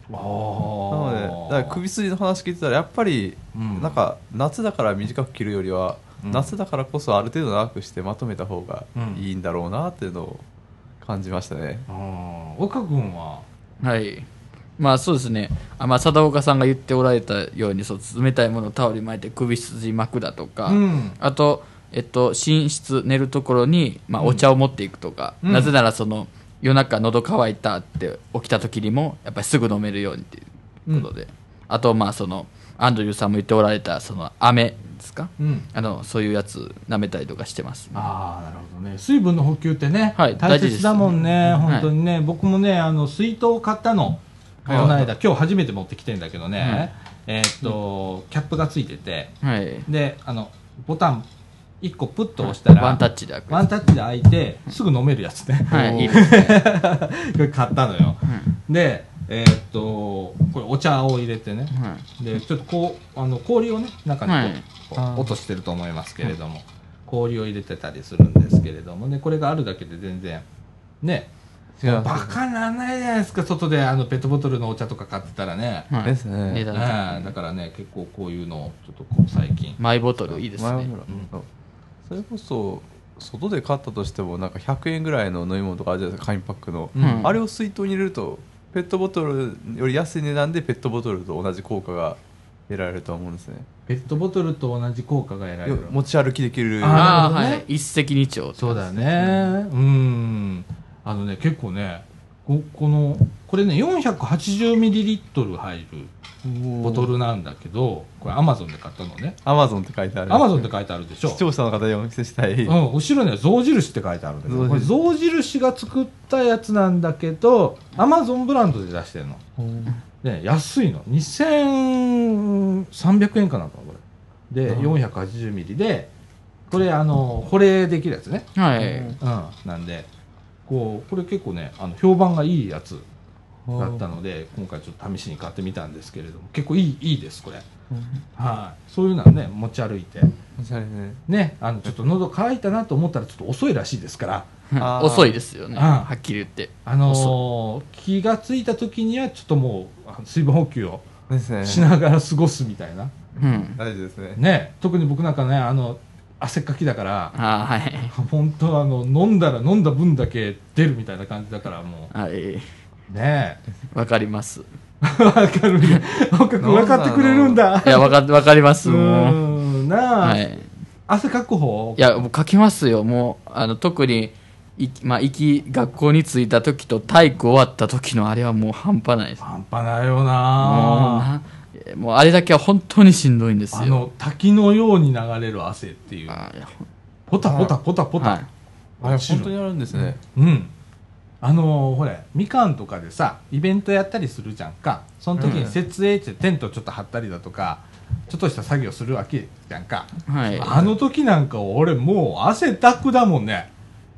ああななのでだから首筋の話聞いてたらやっぱり、うんなんか夏だから短く着るよりは、うん夏だからこそある程度長くしてまとめた方がいいんだろうなっていうのを感じましたね、うん岡君ははい。まあそうですね。あまあ、貞岡さんが言っておられたように、そう、冷たいものをタオルに巻いて首筋巻くだとか、うんあと、えっと、寝室、寝るところに、まあ、お茶を持っていくとか、うんなぜならその、夜中喉乾いたって起きた時にも、やっぱりすぐ飲めるようにっていうことで。あと、まあその、アンドリューさんも言っておられた、その、飴ですか、うんあの、そういうやつ舐めたりとかしてます、ああなるほどね水分の補給ってね、はい大切だもんね大事です本当にね、僕もねあの水筒を買ったのこはいの間今日初めて持ってきてんだけどね、えーっとキャップがついててはい。であのボタン1個プッと押したら、ワンタッチで開く。ワンタッチで開いてすぐ飲めるやつね、 はい、いいですね。買ったのよ、うでえーっとこれお茶を入れてね、はいでちょっとこうあの氷をね中にこうはいこう落としてると思いますけれども、氷を入れてたりするんですけれどもねこれがあるだけで全然ね違いますバカにならないじゃないですか外であのペットボトルのお茶とか買ってたらね、はいですね値え段えだからね結構こういうのをちょっとこう最近マイボトルいいです前はねほ。らそれこそ外で買ったとしてもなんか100円ぐらいの飲み物とかあるじゃないですか紙パックの、うんあれを水筒に入れるとペットボトルより安い値段でペットボトルと同じ効果が得られるとは思うんですねペットボトルと同じ効果が得られよる持ち歩きできるああなあ、るほどねはい。一石二鳥。そうだねうんあのね結構ねここのこれね 480ml 入るボトルなんだけどこれアマゾンで買ったのねアマゾンって書いてあるアマゾンって書いてあるでしょ視聴者の方にお見せしたい、うん、後ろには象印って書いてあるんだけどこれ象印が作ったやつなんだけどアマゾンブランドで出してるので安いの2300円かなんかこれで 480ml でこれあの保冷できるやつねはい。うん、なんでこうこれ結構ねあの評判がいいやつだったので今回ちょっと試しに買ってみたんですけれども結構いいいいですこれ、はい、そういうのはね持ち歩いておしゃれねねあのちょっと喉乾いたなと思ったらちょっと遅いらしいですからあー遅いですよね。うんはっきり言って。あのー気がついた時にはちょっともうあの水分補給をですねしながら過ごすみたいなうん。大事ですねね特に僕なんかねあの汗っかきだからあー本当あの飲んだら飲んだ分だけ出るみたいな感じだからもはい。はい。うねわかります。いわかる よ。岡君分かってくれるんだ。や、わか、わかりまうす。もう。ーん、なあ、はい。汗かく方いや、もう書きますよ。もう、あの、特に、いまあ、行き、学校に着いた時と体育終わった時のあれはもう半端ないです。も半端ないようなあ。なえもうあれだけは本当にしんどいんですあよ。の、滝のように流れる汗っていう。あーいやほんポタポタポタポタ。はいあれ落ちる本当にあるんですねうん。あのーほれ、みかんとかでさ、イベントやったりするじゃんか。その時に設営ってテントちょっと張ったりだとか、ちょっとした作業するわけじゃんか。はい。あの時なんか俺もう汗だくだもんね。